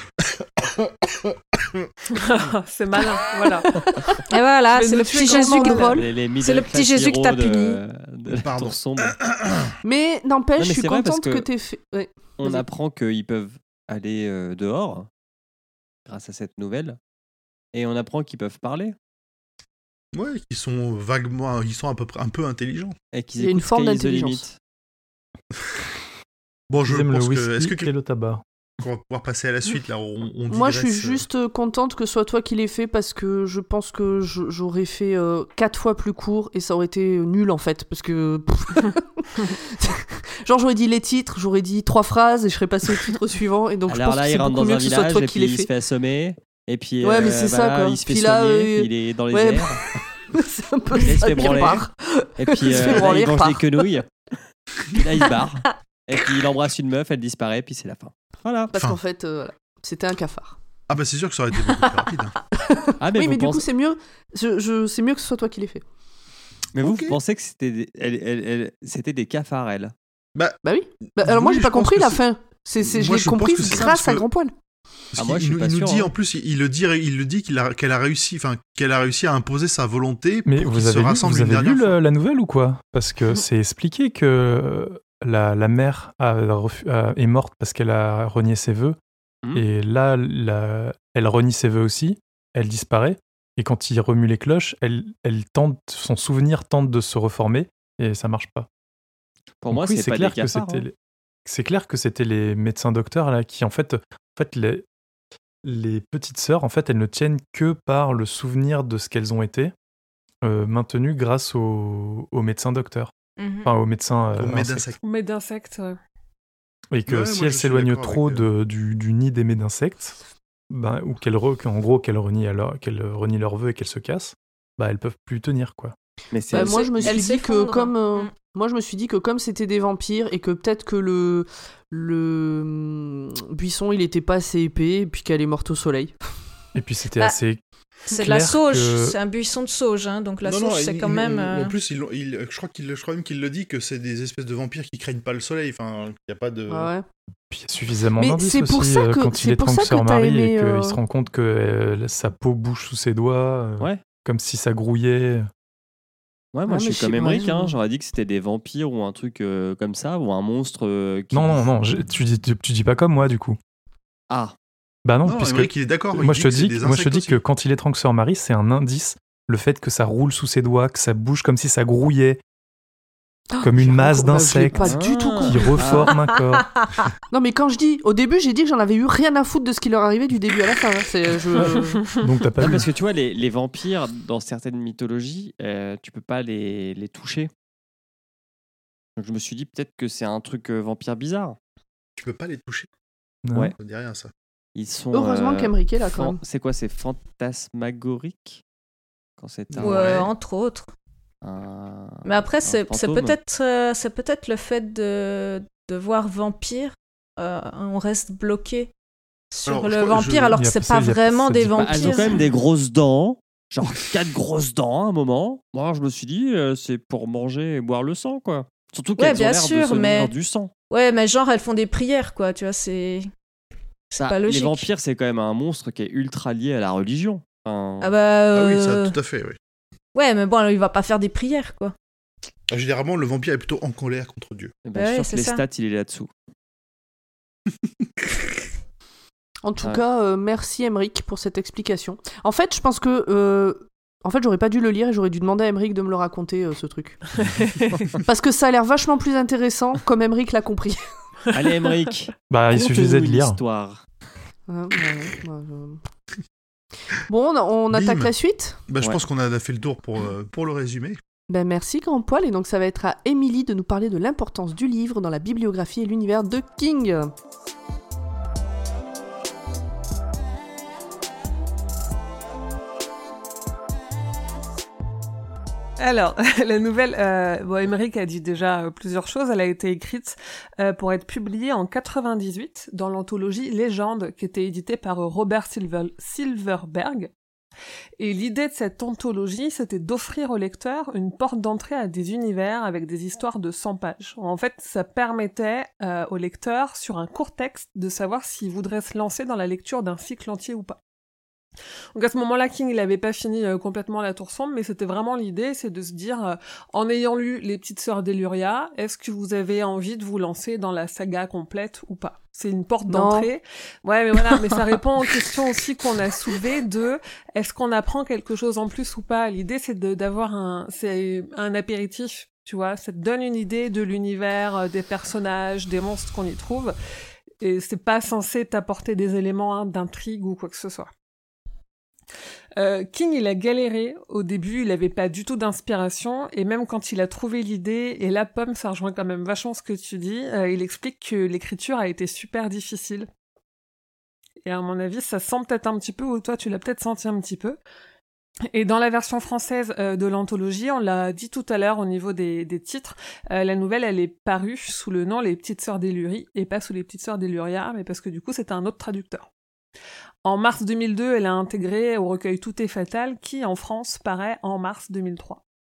c'est malin, voilà. Et voilà, Mais c'est le nous tuer petit Jésus comment, qui nous vole. Les- les C'est le middle petit class Jésus que heroes t'as de- Oh, De, la Pardon. tour sombre. Mais Non, n'empêche, mais je suis c'est vrai, parce contente que, que- t'aies fait. ouais. on Vas-y. apprend qu'ils peuvent aller euh, dehors grâce à cette nouvelle. Et on apprend qu'ils peuvent parler. Ouais, ils sont vaguement, ils sont à peu près un peu intelligents. Et qu'ils Il y a une écoutent forme Sky is the d'intelligence. Bon, je Ils aiment le pense que est-ce whisky que et le tabac. qu'on va pouvoir passer à la suite là on, on Moi, je suis digresse, euh. juste contente que ce soit toi qui l'aies fait parce que je pense que je- j'aurais fait euh, quatre fois plus court et ça aurait été euh, nul en fait. Parce que. Genre, j'aurais dit les titres, j'aurais dit trois phrases et je serais passé au titre suivant. Et donc, je Alors pense là, que il c'est rentre beaucoup dans mieux un que ce soit village toi et qui puis l'aies il se fait. fait assommer. Et puis, Ouais, mais euh, c'est ça, voilà, quoi. il se fait Puis là, soigner, euh, il est dans les ouais, airs. c'est un peu Il se ça fait qui branler. part. Et puis, Il se euh, fait là, branler, il mange des repart. quenouilles. Puis là, il se barre. Et puis, il embrasse une meuf, elle disparaît, puis c'est la fin. Voilà. Parce Enfin. qu'en fait, euh, voilà, c'était un cafard. Ah bah c'est sûr que ça aurait été beaucoup plus rapide. hein. Ah, mais, oui, vous, mais du pensez, coup, c'est mieux. Je, je- c'est mieux que ce soit toi qui l'aies fait. mais vous, Ok. vous pensez que c'était des, elle- elle- elle- c'était des cafards, elle Bah oui. Bah, alors, moi, Oui, j'ai je pas pense compris que la c'est- fin. C'est, c'est, je Moi, l'ai je pense compris que c'est ça, grâce parce à que- Grand Poil. Parce Ah, moi, qu'il je suis nous- pas il nous sûr, dit hein. en plus, il il le dit, il le dit qu'il a qu'elle a réussi, enfin qu'elle a réussi à imposer sa volonté Mais pour vous qu'ils se avez, lu, rassemblent vous une avez dernière lu fois. le- la nouvelle ou quoi Parce que c'est expliqué que euh, la, la mère a refu- a- est morte parce qu'elle a renié ses vœux. Hmm. Et là, la- elle renie ses vœux aussi. Elle disparaît. Et quand il remue les cloches, elle, elle tente, son souvenir tente de se reformer et ça marche pas. Pour Donc moi, oui, c'est pas clair des cafards. que c'était hein. les- C'est clair que c'était les médecins docteurs là qui en fait, euh, en fait les, les petites sœurs en fait elles ne tiennent que par le souvenir de ce qu'elles ont été euh, maintenues grâce aux, aux médecins docteurs, Mhm. enfin aux médecins. euh, Au Med insectes. Insect. Mais d'insectes, ouais. Et que Ouais, si moi, elles je suis s'éloignent d'accord trop avec, de- du, du nid des mets d'insectes, ben, ou qu'elles re- qu'en gros qu'elles renient alors qu'elles renient leurs vœux et qu'elles se cassent, bah elles peuvent plus tenir quoi. Mais c'est Bah, moi, sait- je me elle suis dit que s'effondre. comme euh, Mm. moi, je me suis dit que comme c'était des vampires et que peut-être que le le hum, buisson, il était pas assez épais, et puis qu'elle est morte au soleil. Et puis c'était Bah, assez. C'est de la clair sauge, que- c'est un buisson de sauge, hein, donc la Non, non, sauge c'est il- quand il- même. En euh, plus, il- il- je crois qu'il, je crois même qu'il le dit que c'est des espèces de vampires qui craignent pas le soleil. Enfin, il n'y a pas Euh, de. Ah ouais. Puis il y a suffisamment Mais d'indices c'est aussi pour ça euh, que- quand il c'est est pour Frank ça que Sir t'as Marie et aimé, qu'il euh, se rend compte que euh, sa peau bouge sous ses doigts, euh, Ouais. comme si ça grouillait. Ouais, moi Ah, je mais suis je comme sais pas, Emmerich, hein. je- j'aurais dit que c'était des vampires ou un truc euh, comme ça, ou un monstre euh, qui. Non, non, non, je- tu, dis, tu, tu dis pas comme moi du coup. Ah, Bah non, Non, puisque Emmerich, il est d'accord. il moi je te que c'est dis, des que- moi je te insectes dis aussi. que quand il étrangle Sœur Marie, c'est un indice, le fait que ça roule sous ses doigts, que ça bouge comme si ça grouillait, comme une masse Bah, je l'ai d'insectes Pas du tout. Ah. compris. qui reforme un corps. Non, mais quand je dis au début, j'ai dit que j'en avais eu rien à foutre de ce qui leur arrivait du début à la fin. hein. C'est je... Donc t'as pas Non, vu. parce que tu vois, les, les vampires, dans certaines mythologies, euh, tu peux pas les, les toucher. Donc je me suis dit peut-être que c'est un truc euh, vampire bizarre. tu peux pas les toucher. Non. Ouais. Ça dit rien ça. Ils sont. heureusement euh, qu'Emeric est là quand fan- même. C'est quoi C'est fantasmagorique Quand c'est un, ou, euh, entre autres. un- Mais après, un c'est c'est fantôme. peut-être euh, c'est peut-être le fait de, de voir vampire, euh, on reste bloqué sur Alors, je le crois- vampire, je- alors il que y a- c'est ça, pas il y a- vraiment ça des dit pas- Ah, Bah, elles ont vampires. quand même des grosses dents. Genre quatre grosses dents à un moment. Moi, je me suis dit, euh, c'est pour manger et boire le sang, quoi. Surtout qu'elles Ouais, ont bien l'air de sûr, se mais- nourrir du sang. Ouais, mais genre, elles font des prières, quoi, tu vois, c'est. C'est Ah, Bah, pas logique. Les vampires, c'est quand même un monstre qui est ultra lié à la religion. Enfin, Ah bah. Ah oui, euh, ça, tout à fait, oui. Ouais, mais bon, alors, il va pas faire des prières, quoi. Ah, Généralement, le vampire est plutôt en colère contre Dieu. eh ben, ouais, je suis sûr c'est que les ça. stats, il est là-dessous. En tout Ouais. cas, euh, merci Emric pour cette explication. En fait, je pense que. euh, en fait, j'aurais pas dû le lire et j'aurais dû demander à Emric de me le raconter, euh, ce truc. Parce que ça a l'air vachement plus intéressant comme Emric l'a compris. Allez, Emmerich. Bah, il conte-nous suffisait de une lire. Histoire. Ouais, ouais, ouais, ouais, ouais. Bon, on, on Bim. attaque la suite Bah, je Ouais. pense qu'on a fait le tour pour, euh, pour le résumé. Ben merci Grand Poil, et donc ça va être à Émilie de nous parler de l'importance du livre dans la bibliographie et l'univers de King. Alors, la nouvelle, euh, bon, Emmerich a dit déjà euh, plusieurs choses. Elle a été écrite euh, pour être publiée en 98 dans l'anthologie Légende, qui était éditée par euh, Robert Silver- Silverberg. Et l'idée de cette anthologie, c'était d'offrir au lecteur une porte d'entrée à des univers avec des histoires de 100 pages. En fait, ça permettait euh, au lecteur, sur un court texte, de savoir s'il voudrait se lancer dans la lecture d'un cycle entier ou pas. Donc à ce moment-là, King, il n'avait pas fini euh, complètement la tour sombre, mais c'était vraiment l'idée, c'est de se dire, euh, en ayant lu Les Petites Sœurs d'Eluria, est-ce que vous avez envie de vous lancer dans la saga complète ou pas C'est une porte Non. d'entrée. Ouais, mais voilà, mais ça répond aux questions aussi qu'on a soulevées de est-ce qu'on apprend quelque chose en plus ou pas L'idée, c'est de- d'avoir un, c'est un apéritif, tu vois, ça te donne une idée de l'univers, euh, des personnages, des monstres qu'on y trouve, et c'est pas censé t'apporter des éléments hein, d'intrigue ou quoi que ce soit. Euh, King, il a galéré au début, il n'avait pas du tout d'inspiration, et même quand il a trouvé l'idée, et là, Pomme, ça rejoint quand même vachement ce que tu dis, euh, il explique que l'écriture a été super difficile. Et à mon avis, ça sent peut-être un petit peu, ou toi, tu l'as peut-être senti un petit peu. Et dans la version française euh, de l'anthologie, on l'a dit tout à l'heure au niveau des, des titres, euh, la nouvelle, elle est parue sous le nom Les Petites Sœurs d'Élurie, et pas sous Les Petites Sœurs d'Éluria, mais parce que du coup, c'était un autre traducteur. En mars 2002, elle a intégré au recueil Tout est fatal, qui en France paraît en mars 2003.